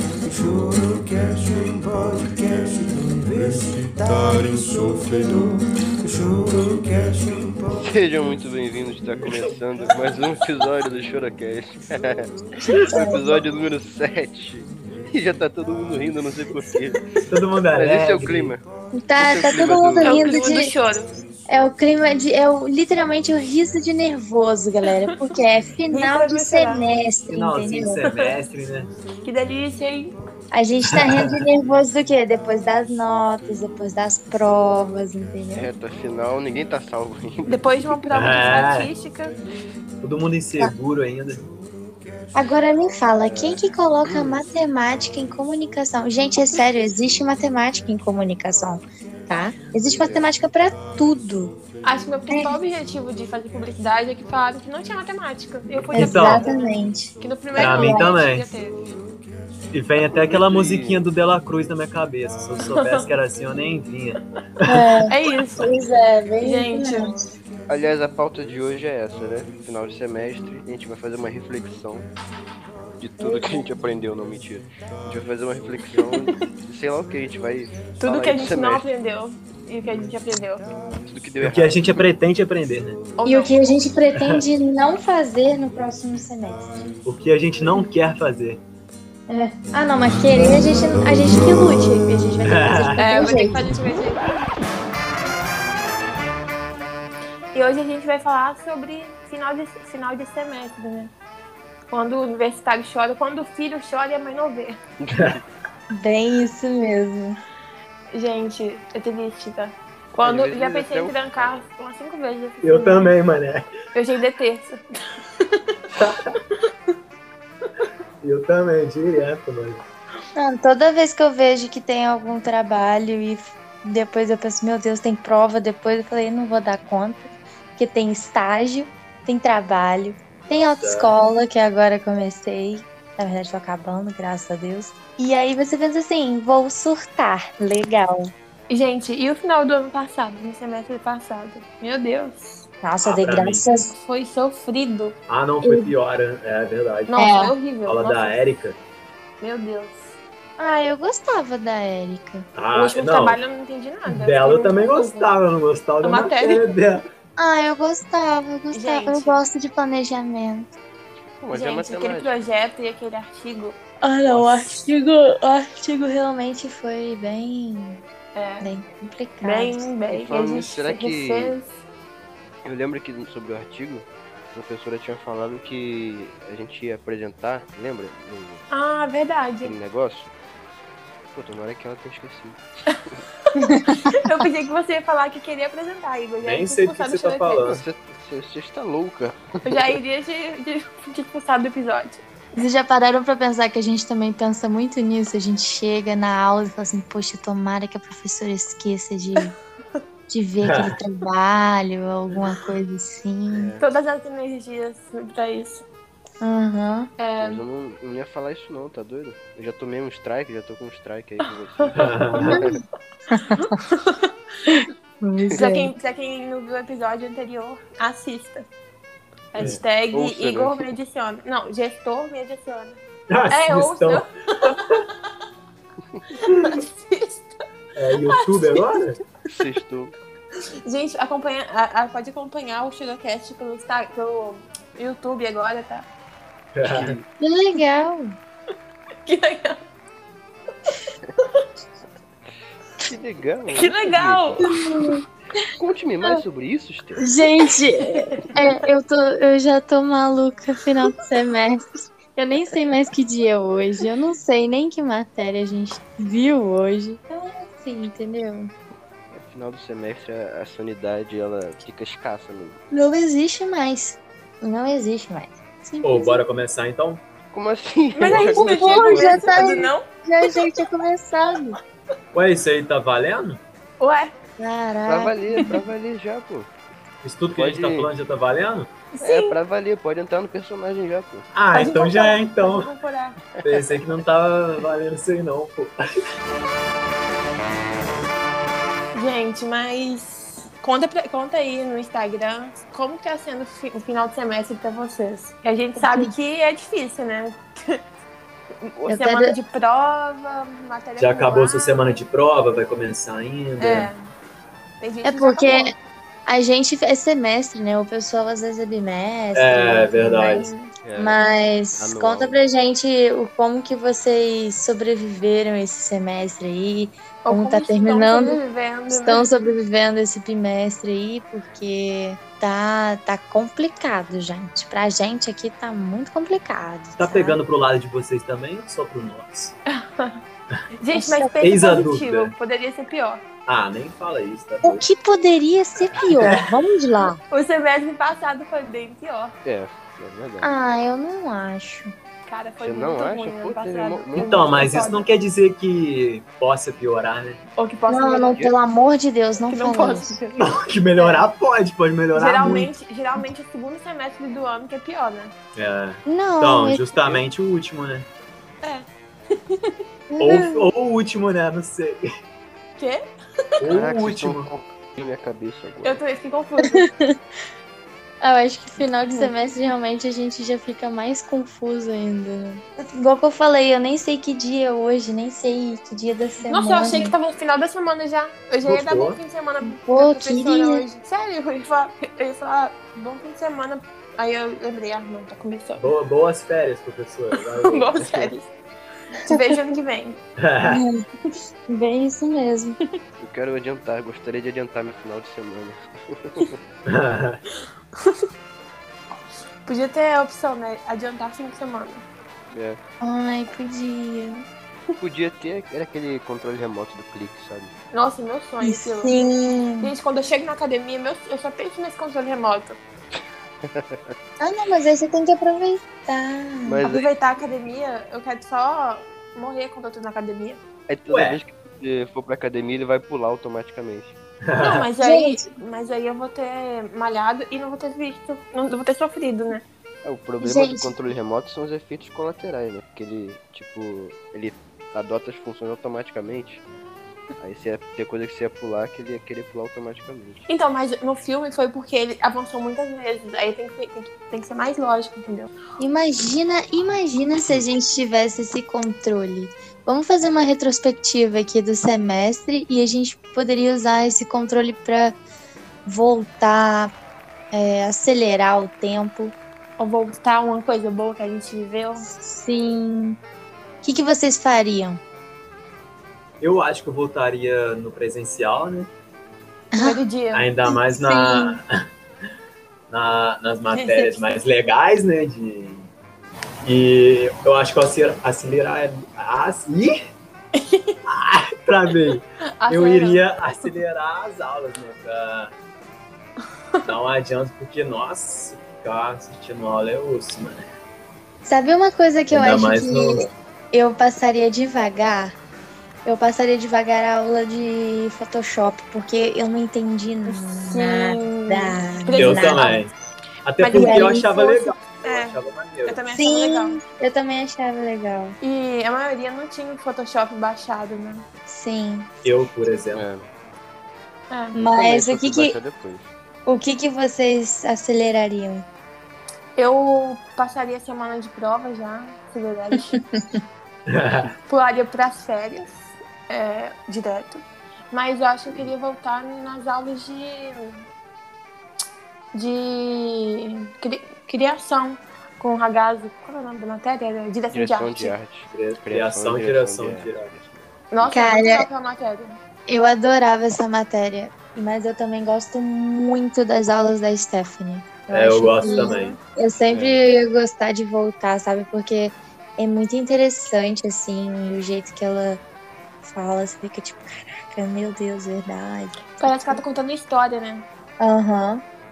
Chorocast, um podcast universitário um sofredor. Chorocast, um podcast. Sejam muito bem-vindos, está começando mais um episódio do Choracast. o episódio número 7. E já tá todo mundo rindo, não sei porquê. Todo mundo Mas esse é o alegre. clima. Tá, Esse é tá o todo clima mundo do- É o rindo clima do de. choro. É o clima de. É o, literalmente o riso de nervoso, galera. Porque é final de semestre, Finalzinho entendeu? de semestre, né? Que delícia, hein? A gente tá rindo de nervoso do quê? Depois das notas, depois das provas, é. entendeu? Reta final, ninguém tá salvo ainda. Depois de uma prova Ah. de estatística. Todo mundo inseguro ainda. Agora me fala, quem que coloca matemática em comunicação? Gente, é sério, existe matemática em comunicação, tá? Existe matemática pra tudo. Acho que meu principal objetivo de fazer publicidade é que falaram que não tinha matemática. Eu fui Então. Exatamente. que no primeiro Pra mim ano também. já teve. E vem até aquela musiquinha do Dela Cruz na minha cabeça. Se eu soubesse que era assim, eu nem vinha. É, É isso. pois é, bem Gente. isso mesmo. Aliás, a pauta de hoje é essa, né? Final de semestre, a gente vai fazer uma reflexão de tudo que a gente aprendeu, não mentira. A gente vai fazer uma reflexão de sei lá o que, a gente vai. Tudo falar que a do gente não semestre, aprendeu e o que a gente aprendeu. Tudo que deu O errado. que a gente pretende aprender, né? Ou E não. o que a gente pretende não fazer no próximo semestre. O que a gente não quer fazer. É. Ah, não, mas querer a gente, a gente que lute, porque a gente vai ter que fazer de É, qualquer vai ter que jeito. fazer de qualquer jeito. E hoje a gente vai falar sobre final de, final de semestre, né? Quando o universitário chora, quando o filho chora e a mãe não vê. Bem isso mesmo. Gente, é triste, tá? Quando Às vezes já pensei até em o- trancar umas cinco vezes. essa semana. também, mané. Eu já de terça. Eu também, direto, mano. Não, toda vez que eu vejo que tem algum trabalho e f- depois eu penso, meu Deus, tem prova, depois eu falei, não vou dar conta, porque tem estágio, tem trabalho, tem autoescola, que agora comecei. Na verdade, tô acabando, graças a Deus. E aí você pensa assim, vou surtar. Legal. Gente, e o final do ano passado, no semestre passado? Meu Deus. Nossa, Ah, eu dei pra mim. graças. Foi sofrido. Ah, não, foi pior, né? é verdade. Nossa, É. foi horrível. Aula Nossa, da Érica. Meu Deus. Ah, eu gostava da Érica. o Ah, último não. trabalho eu não entendi nada. Dela eu Fiquei também muito confusa. gostava, eu não gostava da A É matéria. matéria dela. Ah, eu gostava, eu gostava. Eu Gente. gosto de planejamento. Mas é Gente, aquele matemática. projeto e aquele artigo. Ah, não, o artigo, artigo realmente foi bem, É. bem complicado. Bem, bem. Falando E a gente nisso, será que- refez- Eu lembro que sobre o artigo, a professora tinha falado que a gente ia apresentar, lembra? No- Ah, verdade. Aquele negócio. Pô, tomara que ela tenha esquecido. Eu pensei que você ia falar que queria apresentar, Igor. Já Nem ia te sei do que expulsar você do tá Xerox. falando. Você, você- você está louca. Eu já iria te, te, te expulsar do episódio. Vocês já pararam pra pensar que a gente também pensa muito nisso? A gente chega na aula e fala assim, poxa, tomara que a professora esqueça de, de ver aquele trabalho, alguma coisa assim. Todas as energias pra isso. Aham. É, Mas eu não, eu não ia falar isso não, tá doido? Eu já tomei um strike, já tô com um strike aí com você. Pois pra, é. quem, pra quem não viu o episódio anterior, assista. Hashtag Ouça, né? Igor me adiciona. Não, gestor me adiciona. É, Assistam. ouça. Assista. É YouTube agora? Sextou. Gente, acompanha, a- a- pode acompanhar o Shirocast pelo, Insta- pelo YouTube agora, tá? Que é. legal. Que legal! Que legal. né? Que legal. Conte-me mais sobre isso, Estevam. Gente, é, eu, tô, eu já tô maluca final de semestre. Eu nem sei mais que dia é hoje. Eu não sei nem que matéria a gente viu hoje. Então é assim, entendeu? No É, final do semestre, a, a sanidade, ela fica escassa, amigo. Não existe mais. Não existe mais. Ô, Simplesmente. bora começar então? Como assim? Mas a gente não tinha Pô, já tá aí. começado, não? Já, já tinha é começado. Ué, isso aí tá valendo? Ué, É. Pra Caraca. valer, pra valer já, pô. Isso tudo que a gente tá Pode ir. falando já tá valendo? É, pra valer, pode entrar no personagem já, pô. Ah, Pode então já é vamos então. procurar. Pensei que não tava valendo isso aí não, pô. Gente, mas Conta, pra- conta aí no Instagram como tá sendo o fi- o final de semestre pra vocês. E a gente sabe que é difícil, né? Eu semana quero- de prova, matéria Já pro acabou ar. sua semana né? de prova, vai começar ainda. É. Tem gente É que já porque acabou. A gente é semestre, né? O pessoal às vezes é bimestre. né? É, verdade. É, Mas anual. conta pra gente o, como que vocês sobreviveram esse semestre aí. Ou como tá estão terminando, sobrevivendo, né? Estão sobrevivendo esse bimestre aí, porque tá, tá complicado, gente. Pra gente aqui tá muito complicado. Tá pegando pro lado de vocês também ou só pro nosso? Gente, Nossa, mas eis a pensa positivo. dúvida. Poderia ser pior. Ah, nem fala isso, tá O doido? que poderia ser É. pior? Vamos lá. O semestre passado foi bem pior. é, é verdade. Ah, eu não acho. Cara, foi Você muito não acha? ruim ano Puta, ele é passado. mó- mó- Então, mas isso Foda. não quer dizer que possa piorar, né? Ou que possa não, melhorar. não, pelo amor de Deus, não que não fala isso. posso. Não, que melhorar pode, pode melhorar muito. Geralmente, geralmente o segundo semestre do ano que é pior, né? É. Não, Então, eu- justamente o último, né? não. Ou, ou o último, né? Não sei. Uhum. Quê? Ou Caraca, o vocês último. tão na minha cabeça agora. Eu tô fiquei confusa. Eu acho que final de semestre realmente a gente já fica mais confuso ainda. né? Igual que eu falei, eu nem sei que dia é hoje, nem sei que dia da semana. Nossa, eu achei que tava no final da semana já. Eu já ia dar Gostou? bom fim de semana pra Pô, professora queria. hoje. Sério, eu ia falar, eu ia falar bom fim de semana. Aí eu lembrei, ah, não, tá começando. Boa- boas férias, professor. Valeu. Boas férias. Te vejo ano que vem. Bem isso mesmo. Eu quero adiantar, gostaria de adiantar meu final de semana. Podia ter a opção, né? Adiantar fim de semana. É. Ai, podia. Podia ter era aquele controle remoto do clique, sabe? Nossa, meu sonho, aquilo. Sim. Gente, quando eu chego na academia, meu- eu só penso nesse controle remoto. Ah, não, mas aí você tem que aproveitar. é. Mas aí, Aproveitar a academia, eu quero só morrer quando eu tô na academia. aí toda Ué. vez que você for pra academia, ele vai pular automaticamente. Não, mas aí, Gente. mas aí eu vou ter malhado e não vou ter visto, não vou ter sofrido, né? É, o problema Gente. do controle remoto são os efeitos colaterais, né? Porque ele, tipo, ele adota as funções automaticamente. Aí você ia ter coisa que você ia pular que ele ia querer pular automaticamente. Então, mas no filme foi porque ele avançou muitas vezes, aí tem que, ser- tem que, tem que ser mais lógico, entendeu? Imagina, imagina se a gente tivesse esse controle. Vamos fazer uma retrospectiva aqui do semestre e a gente poderia usar esse controle para voltar, é, acelerar o tempo. Ou voltar uma coisa boa que a gente viveu. Sim. O que, que vocês fariam? Eu acho que eu voltaria no presencial, né? Ah, Primeiro dia. Ainda mais na, na- nas matérias mais legais, né? De, e eu acho que eu aceler- acelerar. é, As, ih! Ah, travei. Eu Acelerando. iria acelerar as aulas, né? Pra dar um adianto, porque, nossa, ficar assistindo aula é osso, mano. Sabe uma coisa que eu Ainda acho mais que no. eu passaria devagar? Eu passaria devagar a aula de Photoshop, porque eu não entendi nada. Sim. Eu Nada. também. Até é. Mas é porque aí eu achava fosse- legal. Eu É. achava maneiro. Eu também achava Sim. legal. Eu também achava legal. E a maioria não tinha o Photoshop baixado, né? Sim. Eu, por exemplo. É. Hum. É. Mas Também, o que só que, baixa Depois. o que que vocês acelerariam? Eu passaria a semana de prova já, se verdade. Pularia pras férias, é, direto. Mas eu acho que eu queria voltar nas aulas de. de. cri- criação com o Ragazzo. Qual é o nome da matéria? Era Direção, Direção de de arte. arte. Criação, né? direção, é direção. Nossa, Cara, eu amo matéria. Eu adorava essa matéria, mas eu também gosto muito das aulas da Stephanie. É, eu acho gosto que também. Eu sempre ia gostar de voltar, sabe? Porque é muito interessante, assim, o jeito que ela fala. Você fica tipo, caraca, meu Deus, verdade. Parece que ela tá contando história, né? Aham.